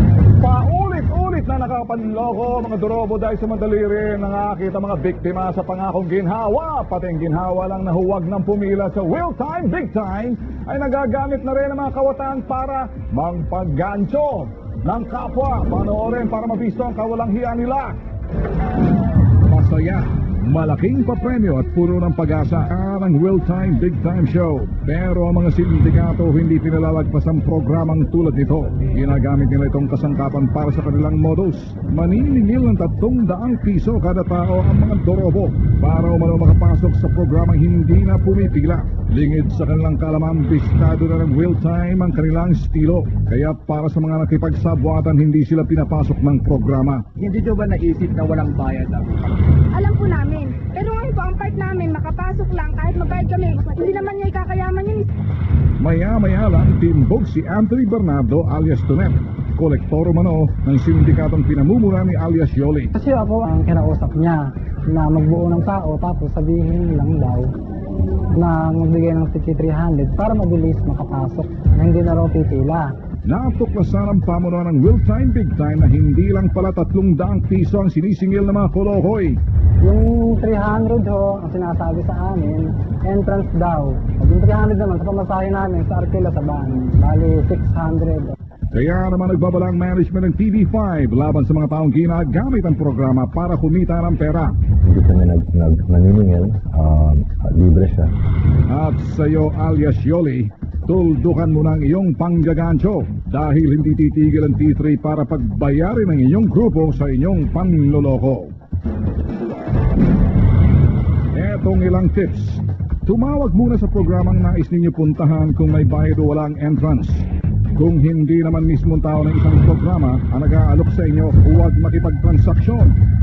Paulit-ulit na nakapanloko mga dorobo dahil sa madali rin nakakita mga biktima sa pangakong ginhawa. Pati ang ginhawa lang na huwag ng pumila sa will time, big time, ay nagagamit na rin ang mga kawatan para magpaggancho ng kapwa. Panoorin para mabisto ang kawalang hiya nila. Masaya, malaking papremyo at puro ng pag-asa ang Will Time Big Time Show. Pero ang mga sindikato hindi pinalalagpas ang programang tulad nito. Ginagamit nila itong kasangkapan para sa kanilang modus. Maniningil ng tatlong daang piso kada tao ang mga dorobo para umano makapasok sa programang hindi na pumipila. Lingid sa kanilang kalaman, bistado na ng Will Time ang kanilang estilo. Kaya para sa mga nakipagsabwatan, hindi sila pinapasok ng programa. Hindi nyo ba naisip na walang bayad ang Alam po namin. Pero ngayon po, ang part namin, makapasok lang kahit magbayad kami. Hindi naman niya ikakayaman yun. Maya-maya lang, timbog si Anthony Bernardo alias Tonet. Kolektor umano ng sindikatong pinamumula ni alias Yoli. Kasi ako ang kinausap niya na magbuo ng tao tapos sabihin lang daw na magbigay ng 6300 para mabilis makapasok na hindi na raw pipila. Natuklasan ang pamunuan ng Will Time Big Time na hindi lang pala tatlong daang piso ang sinisingil ng mga kolokoy. Yung 300 ho, ang sinasabi sa amin, entrance daw. At yung 300 naman sa pamasahe namin sa Arkela sa van, bali 600. Kaya naman nagbabala ang management ng TV5 laban sa mga taong ginagamit ang programa para kumita ng pera. hindi kami nag, nag naniningil, ah, libre siya. At sa iyo alias Yoli, tuldukan mo ng iyong panggagancho dahil hindi titigil ang T3 para pagbayarin ang inyong grupo sa inyong panloloko. Etong ilang tips. Tumawag muna sa programang nais ninyo puntahan kung may bayad o walang entrance. Kung hindi naman mismong tao ng isang programa ang nag-aalok sa inyo, huwag makipagtransaksyon.